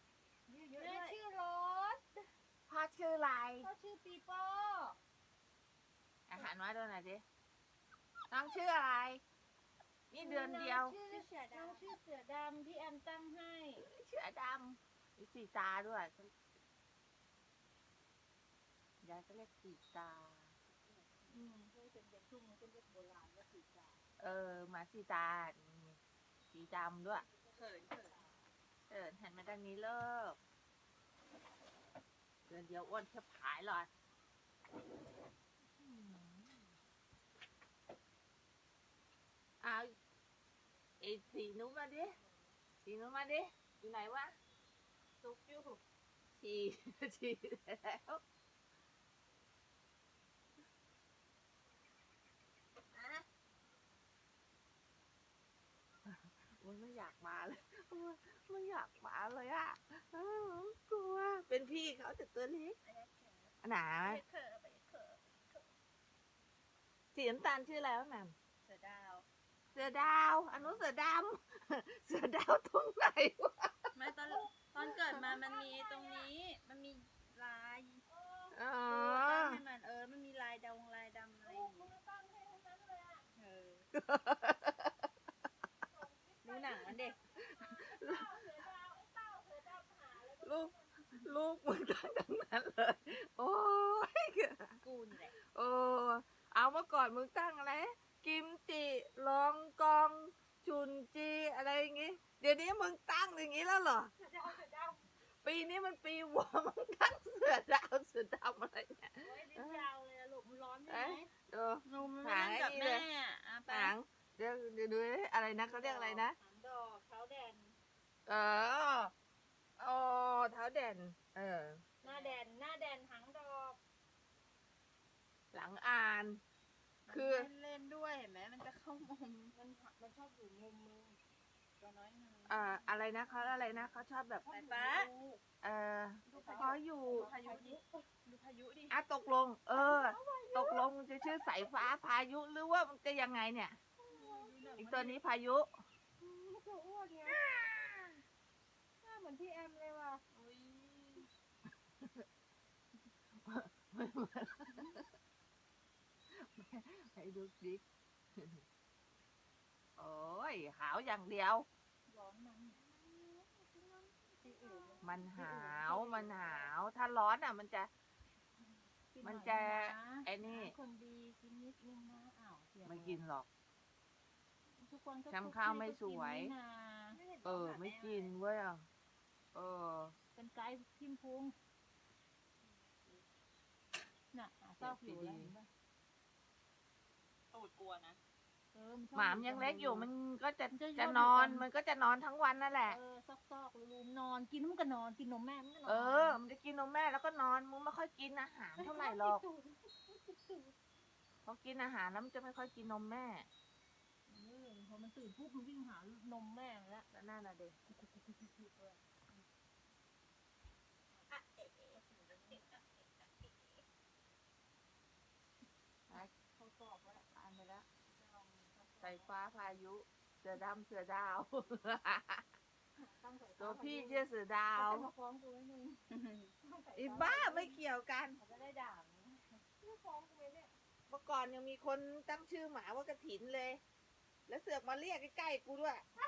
เยอะแม่ด้วยชื่อรถพ่อชื่ออะไรพ่อชื่อปีโป้อาหารมาดูหน่อยดิน้องชื่ออะไร นี่เดือนเดียวชื่อชื่อเสือน้องดำชื่อเสือดำพี่แอมตั้งให้ชื่ออดำมีสีตาด้วยยายก็เรียกสีตาอืมเพื่อเป็นเด็กทุ่งมันเป็นเด็กโบราณก็สีจาเออหมาสีตามีสีดำด้วยเขินเขิน เออหันมาด้านนี้เลิกเดือนเดียวอ้วนแค่ผายหรออืมเอาไอ้สีนุ้มมาดิ สีนุ้มมาดิ อยู่ไหนวะซุกอยู่ฉี่ฉี่แล้ว มันไม่อยากมาเลยมันไม่อยากมาเลยอะเออกลัว เป็นพี่เขาแต่ตัวเล็กอันนี้เขินอันไหนไปเขินไปเขินสีน้ำตาลชื่ออะไรวะแหม่มเสือดาว เสือดาว อันนู้นเสือดำเสือดาวตรงไหนวะไม่ตอนตอนเกิดมามันมีตรงนี้ มันมีลายอ๋อตั้งให้มันเออ มันมีลายดำลายดำอะไรอย่างมึเงี้งยตั้งให้ทั้งนั้นเลยอะเออดูห นังมันเด็กเต้าเสือดาวไอ้เต้าเสือดำหาเลยลูกลูกมึงทั้งนั้นเลย โอ้ยกูนี่แหละโอ้เอาเมื่อก่อนมึงตั้งอะไรกิมจิลองกองชุนจีอะไรอย่างงี้ เดี๋ยวนี้มึงตั้งอย่างงี้แล้วเหรอเสือดาวเสือดาวปีนี้มันปีวัวมึงตั้งเสือดาวเสือดำอะไรเนี่ยโอ้ยลิ้นยาวเลยอะลูกมันร้อนใช่เอ๊ะไหมดูหนูมันไม่นั่งกับแม่อะอะไปหางเดี๋ยวเดี๋ยวดูดิอะไรนะเขาเรียกอะไรนะ หางดอกเท้าแดน เอออ๋อเท้าเด่นเออ หน้าแดนหน้าแดนหางดอกหลังอ่าน คือมันเล่นๆด้วยเห็นไหมมันจะเข้ามุมมันมันชอบอยู่มุมมึงตัวน้อยมึงเอ่ออะไรนะเขาอะไรนะเขาชอบแบบ ไปป๊าเออขออยู่พายุดิดูพายุดิอะตกลง เออ ตกลงจะชื่อสายฟ้าพายุหรือว่ามันจะยังไงเนี่ย อีกตัวนี้พายุอืมมันตัวอ้วนไงหน้าเห มือนพี่แอมเลยว่ะอุ๊ยให้ดูดิโอ้ยขาวอย่างเดียว ร้อนมันพี่เอ๋เลยมันหาวมันหาว ถ้าร้อนอะ มันจะ กินมันหอยจะนไอ้นี่คนดีกินนิดนึงนะอ้าวเสียไม่กินหรอก ทุกคนก็จำข้าวไม่สวยกินนี่นะเออ ไม่กินเว้ยอะเออเป็นไกด์ทิมพุงน่ะหาซอกอยู่แล้วเห็นปะตูดกลัวนะเออชอบหมามยังเล็กอยู่มันก็จะมันจะจะย่นนอนอยู่กันมันก็จะนอนทั้งวันนั่นแหละ เออซอกซอกๆรูมนอนกินมันก็นอนกินนมแม่มันก็นอนเออ มันจะกินนมแม่แล้วก็นอนมึงไม่ค่อยกินอาหารเท่าไหร่หรอกพอกินอาหารแล้วมันจะไม่ค่อยกินนมแม่เออพอมันตื่นปุ๊บมันวิ่งหานมแม่มันแล้วแล้วนั่นน่ะเด็ก เขาต อบว่าอ่านไปแล้วสายฟ้าพายุ เสือดำเสือดาว ตั้งใส่ตัวพี่ชื่อเสือดาเอาวมาฟ้องกูไว้มึงอีบ้าไม่เกี่ยวกัน เขาจะได้ด่ามึงไม่ฟ้องกูไหมเนี่ยเมื่อก่อนยังมีคนตั้งชื่อหมาว่ากระถินเลย แล้วเสือกมาเรียกใกล้ๆกูด้วย